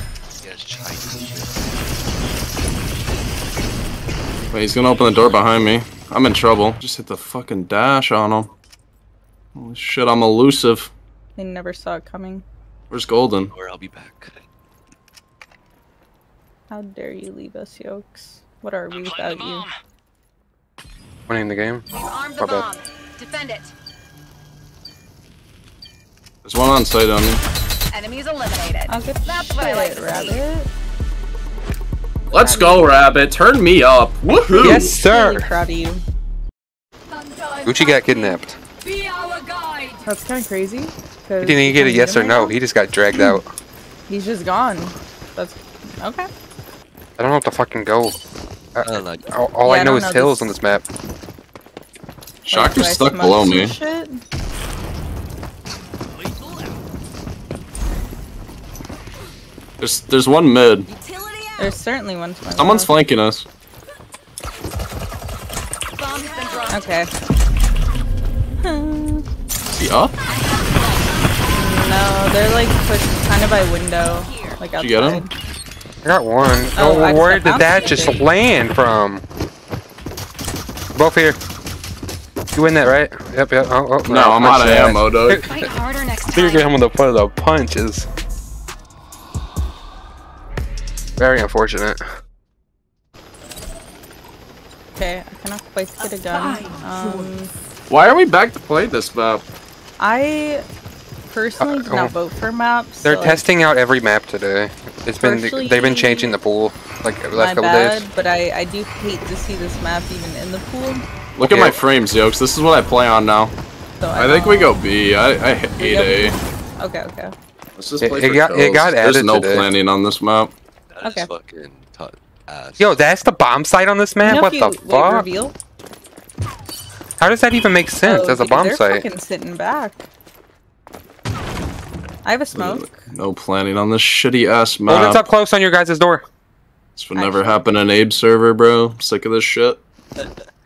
Wait, he's gonna open the door behind me. I'm in trouble. Just hit the fucking dash on him. Holy shit, I'm elusive. They never saw it coming. Where's Golden? Or I'll be back. How dare you leave us, Yokes? What are we without you? Winning the game. We've armed the My bad. bomb. Defend it. There's one on site on me. Enemies eliminated. I'll get That's what I like rabbit. Let's go, Rabbit. Turn me up. Woohoo! Yes, Really sir. proud of you. Gucci got kidnapped. Be our guide. That's kind of crazy. He 'cause didn't even get a yes or no. He just got dragged out. He's just gone. That's okay. I don't know if to fucking go. I don't. All, all Yeah, I I know don't is know hills this- on this map. Like, do Shocker's stuck below me. Shit? There's there's one mid. There's certainly one. to my Someone's left. flanking us. Bomb has been dropped. Okay. Is he up? no, they're like pushed kind of by window, like outside. Did you get him? I got one. Oh, Oh, I where stepped did that the just other. land from? Both here. You win that, right? Yep, yep. Oh, oh, No, I'm out of punch that. ammo, dog. Fight harder next You're time. getting him with the point of the punches. Very unfortunate. Okay, I cannot quite get a gun. Um, Why are we back to play this map? I personally did Uh, oh. not vote for maps. They're so, like, testing out every map today. It's been they've been changing the pool like the My last couple bad, days. but I, I do hate to see this map even in the pool. Look at my frames, yokes. This is what I play on now. So I think we go B. I, I hate A. Okay, okay. Let's just It- play it for got- it kills. got There's no today. planning on this map. That is Okay. fucking tot ass. Yo, that's the bomb site on this map. You know what if the you- wait, fuck? reveal? How does that even make sense Oh, as a bomb they're site? fucking sitting back. I have a smoke. No planning on this shitty ass Hold it map. up close on your guys' door. This would never happen in Abe server, bro. I'm sick of this shit.